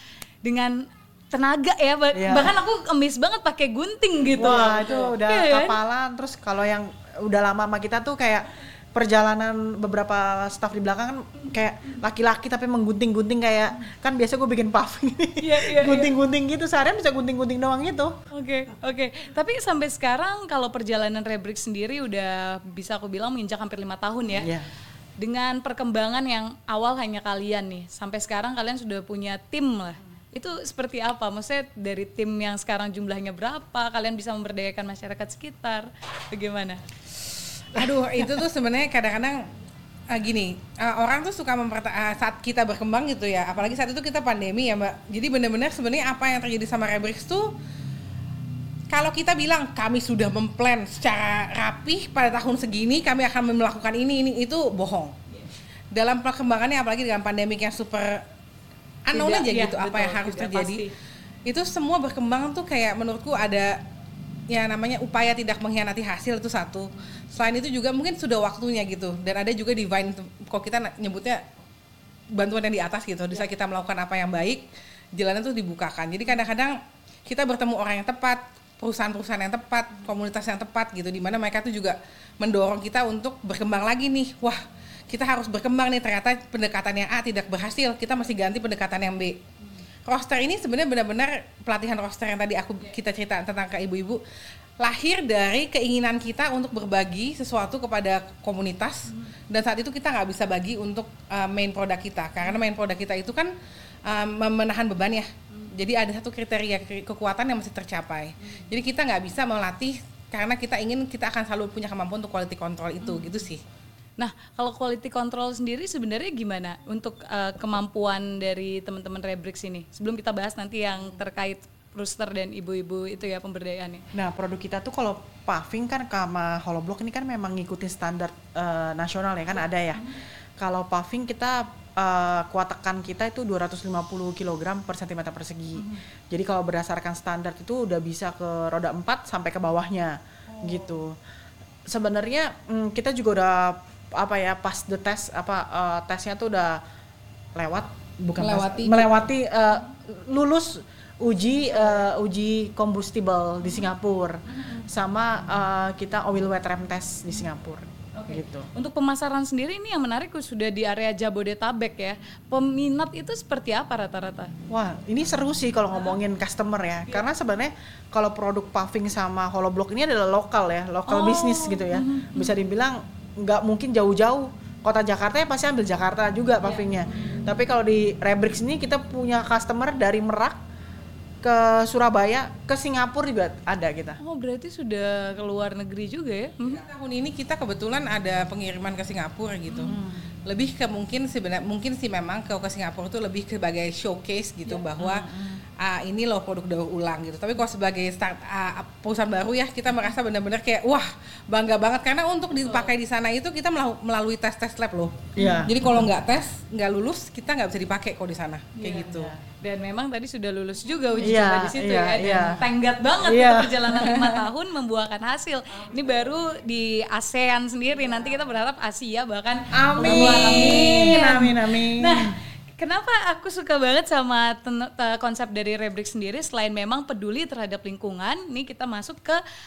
dengan tenaga ya. Iya. Bahkan aku emis banget pakai gunting gitu. Wah itu udah kan? kapalan terus kalau yang udah lama sama kita tuh kayak perjalanan beberapa staff di belakang kan kayak laki-laki tapi menggunting-gunting kayak kan biasa gue bikin puff Iya, iya, gunting-gunting gitu seharian bisa gunting-gunting doang gitu Oke, oke. Tapi sampai sekarang kalau perjalanan Rebrix sendiri udah bisa aku bilang menginjak hampir lima tahun ya. Iya. Dengan perkembangan yang awal hanya kalian nih, sampai sekarang kalian sudah punya tim lah. Itu seperti apa? Maksudnya dari tim yang sekarang jumlahnya berapa? Kalian bisa memberdayakan masyarakat sekitar? Bagaimana? Aduh, itu tuh sebenarnya kadang-kadang ah, gini, ah, orang tuh suka memperta ah, saat kita berkembang gitu ya, apalagi saat itu kita pandemi ya mbak. Jadi benar-benar sebenarnya apa yang terjadi sama Rebrix tuh kalau kita bilang kami sudah memplan secara rapih pada tahun segini kami akan melakukan ini ini itu bohong. Dalam perkembangannya apalagi dengan pandemik yang super unknown aja iya, gitu apa betul, yang harus terjadi. Itu semua berkembang tuh kayak menurutku ada ya namanya upaya tidak mengkhianati hasil itu satu. Selain itu juga mungkin sudah waktunya gitu dan ada juga divine kok kita nyebutnya bantuan yang di atas gitu. Di saat kita melakukan apa yang baik, jalannya tuh dibukakan. Jadi kadang-kadang kita bertemu orang yang tepat, perusahaan-perusahaan yang tepat, komunitas yang tepat gitu di mana mereka tuh juga mendorong kita untuk berkembang lagi nih. Wah, kita harus berkembang nih ternyata pendekatan yang A tidak berhasil, kita masih ganti pendekatan yang B. Roster ini sebenarnya benar-benar pelatihan roster yang tadi aku kita cerita tentang ke ibu-ibu. Lahir dari keinginan kita untuk berbagi sesuatu kepada komunitas. Dan saat itu kita nggak bisa bagi untuk uh, main produk kita. Karena main produk kita itu kan uh, menahan beban ya. Jadi ada satu kriteria ke- kekuatan yang mesti tercapai. Jadi kita nggak bisa melatih karena kita ingin kita akan selalu punya kemampuan untuk quality control itu. Gitu sih Nah, kalau quality control sendiri sebenarnya gimana untuk eh, kemampuan dari teman-teman Rebrix ini? Sebelum kita bahas nanti yang terkait rooster dan ibu-ibu itu ya pemberdayaannya. Nah, produk kita tuh kalau paving kan sama hollow block ini kan memang ngikutin standar eh, nasional ya kan ada ya. Kalau paving kita eh, kuat tekan kita itu 250 kg per cm persegi. Jadi kalau berdasarkan standar itu udah bisa ke roda 4 sampai ke bawahnya gitu. Sebenarnya mm, kita juga udah apa ya pas the test apa eh, tesnya tuh udah lewat bukan pas- Melewati. melewati eh, lulus uji eh, uji combustible di Singapura sama eh, kita oil wet ram test di Singapura gitu. Untuk pemasaran sendiri ini yang menarik sudah di area Jabodetabek ya. Peminat itu seperti apa rata-rata? Wah, ini seru sih kalau ngomongin customer ya. Karena sebenarnya kalau produk paving sama hollow block ini adalah lokal ya, lokal bisnis gitu ya. Bisa dibilang nggak mungkin jauh-jauh. Kota Jakarta ya pasti ambil Jakarta juga pavingnya. Tapi kalau di Rebrix ini kita punya customer dari Merak ke Surabaya, ke Singapura juga ada kita. Oh, berarti sudah ke luar negeri juga ya? Hmm. tahun ini kita kebetulan ada pengiriman ke Singapura gitu. Lebih ke mungkin sebenarnya mungkin sih memang ke ke Singapura itu lebih sebagai showcase gitu bahwa ah, ini loh produk daur ulang gitu. Tapi kalau sebagai start ah, perusahaan baru ya kita merasa benar-benar kayak wah bangga banget karena untuk dipakai di sana itu kita melalu- melalui tes tes lab loh. Iya. Jadi kalau nggak tes nggak lulus kita nggak bisa dipakai kok di sana kayak gitu. Dan memang tadi sudah lulus juga uji Iya, coba di situ iya, ya. Dan iya. tenggat banget itu perjalanan lima tahun membuahkan hasil. Ini baru di ASEAN sendiri. Nanti kita berharap Asia bahkan Amin. Amin. Amin amin. Nah, kenapa aku suka banget sama ten- te- konsep dari Rebrix sendiri selain memang peduli terhadap lingkungan, nih kita masuk ke